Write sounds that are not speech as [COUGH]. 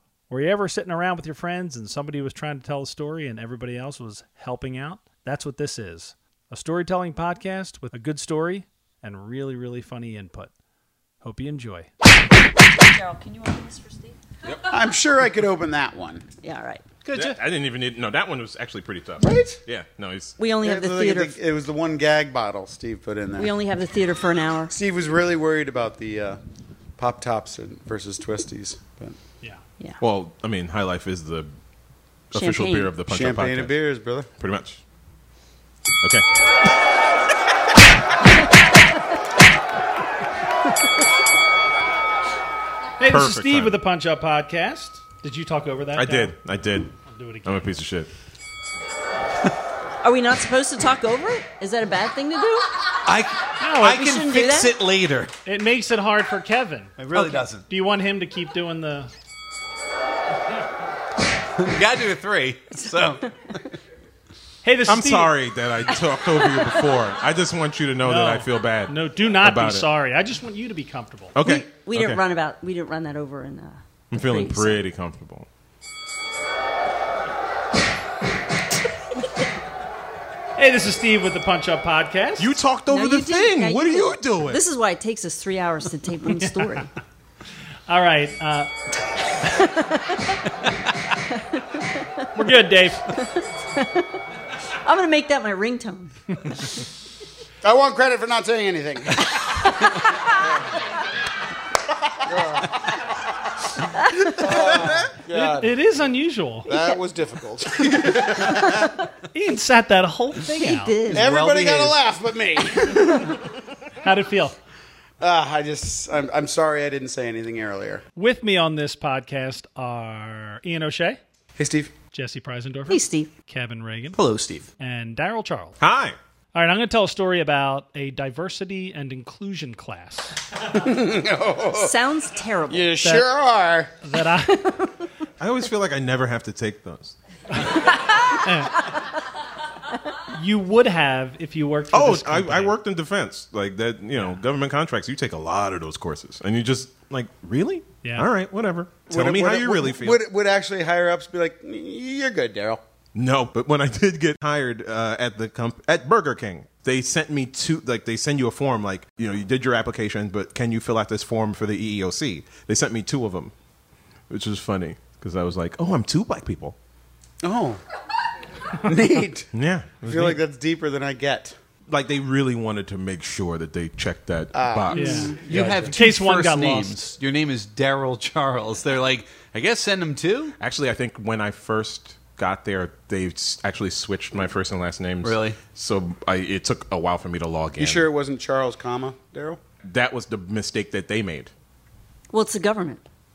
Were you ever sitting around with your friends and somebody was trying to tell a story and everybody else was helping out? That's what this is a storytelling podcast with a good story and really, really funny input. Hope you enjoy. Daryl, can you open this for Steve? I'm sure I could open that one. Yeah, all right. Could That- I didn't even need. No, that one was actually pretty tough. Right? Yeah. No, he's. We only have the theater. it was the one gag bottle Steve put in there. we only have the theater for an hour. Steve was really worried about the uh, pop tops and- versus twisties, but Yeah. Yeah. Well, I mean, High Life is the official Champagne. beer of the Punch Up champagne Podcast. and beers, brother. Pretty much. Okay. Hey, this is Perfect Steve with timing. the Punch Up Podcast. Did you talk over that? I Daryl? did. Oh. I did. Do it I'm a again. piece of shit. Are we not supposed to talk over it? Is that a bad thing to do? I, No, I we can shouldn't do fix that. it later. It makes it hard for Kevin. It really doesn't. Do you want him to keep doing the. You gotta do a three. [LAUGHS] So Hey, this is I'm Steve. sorry that I talked over you before. I just want you to know No. that I feel bad. No, do not be about it. Oh. sorry. I just want you to be comfortable. Okay. We Okay. didn't run about. We didn't run that over in. Uh, I'm the feeling freeze. pretty comfortable. Hey, this is Steve with the Punch Up Podcast. You talked No, over the you didn't. thing. No, what are you didn't. doing? This is why it takes us three hours to tape [LAUGHS] one story. All right. Uh, [LAUGHS] we're good, Dave. I'm gonna make that my ringtone. I want credit for not saying anything. [LAUGHS] It is unusual. that was [LAUGHS] difficult. Ian sat that whole thing He out. did. Everybody got a behaved. laugh but [LAUGHS] me. How'd it feel? Ah, I just, I'm, I'm sorry I didn't say anything earlier. With me on this podcast are Ian O'Shea, Hey, Steve. Jesse Preisendorfer, Hey, Steve. Kevin Reagan, hello, Steve. and Daryl Charles. Hi. All right, I'm going to tell a story about a diversity and inclusion class Oh. Sounds terrible. You sure are. that I I always feel like I never have to take those. you would have if you worked. For Oh, this I, I company. worked in defense. Like that, you know, government contracts. You take a lot of those courses, and you just like, really? Yeah. All right, whatever. Tell Would- me how would- you would- really feel. Would, would actually higher ups be like, you're good, Daryl? no, but when I [LAUGHS] did get hired uh, at the comp- at Burger King, they sent me to like they send you a form like you know you did your application, but can you fill out this form for the E EEOC? They sent me two of them, which was funny because I was like, oh, I'm two black people. Oh. [LAUGHS] [LAUGHS] Neat. Yeah, it I was feel like neat. that's deeper than I get. Like they really wanted to make sure that they checked that box. Yeah. You have In two case one first got names. lost. Your name is Daryl Charles. They're like, I guess send him two. Actually, I think when I first got there, they s- actually switched my first and last names. Really? So I, it took a while for me to log in. You sure it wasn't Charles, comma, Daryl? That was the mistake that they made. Well, it's the government.